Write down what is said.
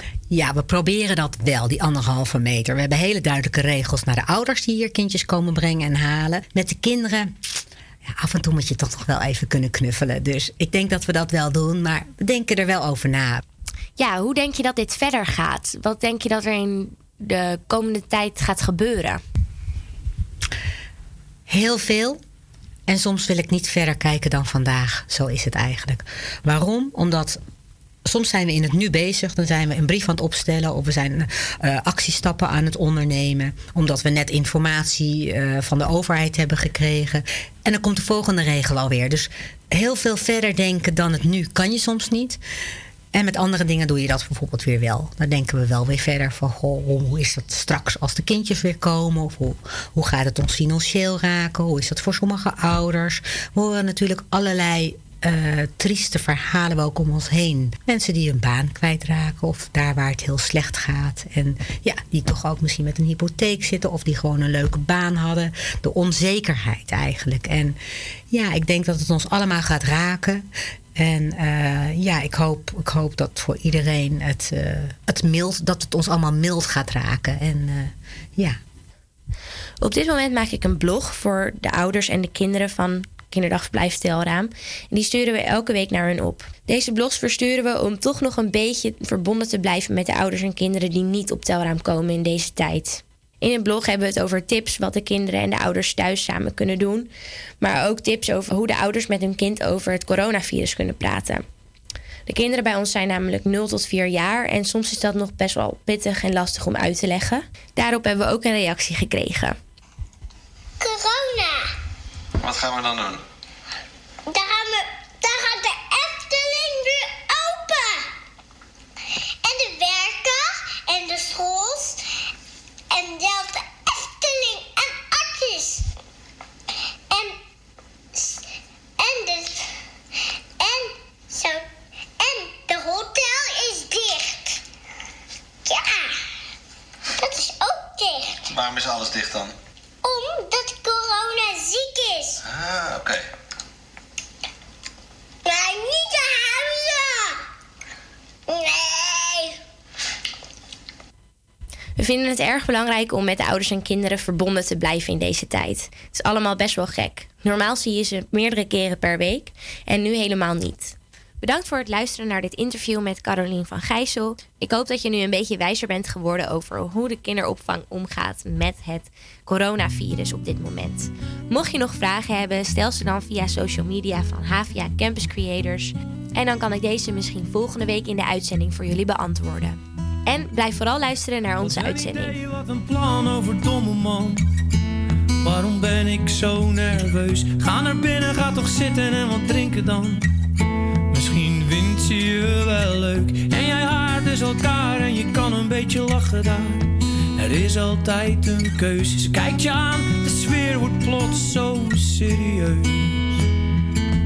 Ja, we proberen dat wel, die anderhalve meter. We hebben hele duidelijke regels naar de ouders die hier kindjes komen brengen en halen. Met de kinderen, ja, af en toe moet je toch nog wel even kunnen knuffelen. Dus ik denk dat we dat wel doen, maar we denken er wel over na. Ja, hoe denk je dat dit verder gaat? Wat denk je dat er in de komende tijd gaat gebeuren? Heel veel. En soms wil ik niet verder kijken dan vandaag. Zo is het eigenlijk. Waarom? Omdat soms zijn we in het nu bezig. Dan zijn we een brief aan het opstellen. Of we zijn eh, actiestappen aan het ondernemen. Omdat we net informatie eh, van de overheid hebben gekregen. En dan komt de volgende regel alweer. Dus heel veel verder denken dan het nu kan je soms niet. En met andere dingen doe je dat bijvoorbeeld weer wel. Dan denken we wel weer verder van goh, hoe is dat straks als de kindjes weer komen? Of hoe, hoe gaat het ons financieel raken? Hoe is dat voor sommige ouders? We horen natuurlijk allerlei eh, trieste verhalen wel ook om ons heen. Mensen die hun baan kwijtraken of daar waar het heel slecht gaat. En ja, die toch ook misschien met een hypotheek zitten of die gewoon een leuke baan hadden. De onzekerheid eigenlijk. En ja, ik denk dat het ons allemaal gaat raken. En eh, ja, ik hoop, ik hoop dat voor iedereen het, eh, het mild, dat het ons allemaal mild gaat raken. En ja. Op dit moment maak ik een blog voor de ouders en de kinderen van Kinderdagverblijf Telraam. En die sturen we elke week naar hun op. Deze blogs versturen we om toch nog een beetje verbonden te blijven met de ouders en kinderen die niet op Telraam komen in deze tijd. In het blog hebben we het over tips wat de kinderen en de ouders thuis samen kunnen doen. Maar ook tips over hoe de ouders met hun kind over het coronavirus kunnen praten. De kinderen bij ons zijn namelijk 0 tot 4 jaar en soms is dat nog best wel pittig en lastig om uit te leggen. Daarop hebben we ook een reactie gekregen. Corona. Wat gaan we dan doen? Daar, gaan we, daar gaat de Efteling weer open. En de werken en de schools. En zelfs de Efteling en Artis. En, en, de, en, zo, en de hotel is dicht. Ja, dat is ook dicht. Waarom is alles dicht dan? Omdat corona ziek. Ah, oké. Maar niet huilen. Nee. We vinden het erg belangrijk om met de ouders en kinderen verbonden te blijven in deze tijd. Het is allemaal best wel gek. Normaal zie je ze meerdere keren per week en nu helemaal niet. Bedankt voor het luisteren naar dit interview met Carolien van Gijssel. Ik hoop dat je nu een beetje wijzer bent geworden over hoe de kinderopvang omgaat met het coronavirus op dit moment. Mocht je nog vragen hebben, stel ze dan via social media van HVA Campus Creators. En dan kan ik deze misschien volgende week in de uitzending voor jullie beantwoorden. En blijf vooral luisteren naar onze uitzending. Wat een plan over domme man. Waarom ben ik zo nerveus? Ga naar binnen, ga toch zitten en wat drinken dan. Je wel leuk. En jij haart dus elkaar en je kan een beetje lachen daar. Er is altijd een keuze. Ze kijkt je aan, de sfeer wordt plots zo serieus.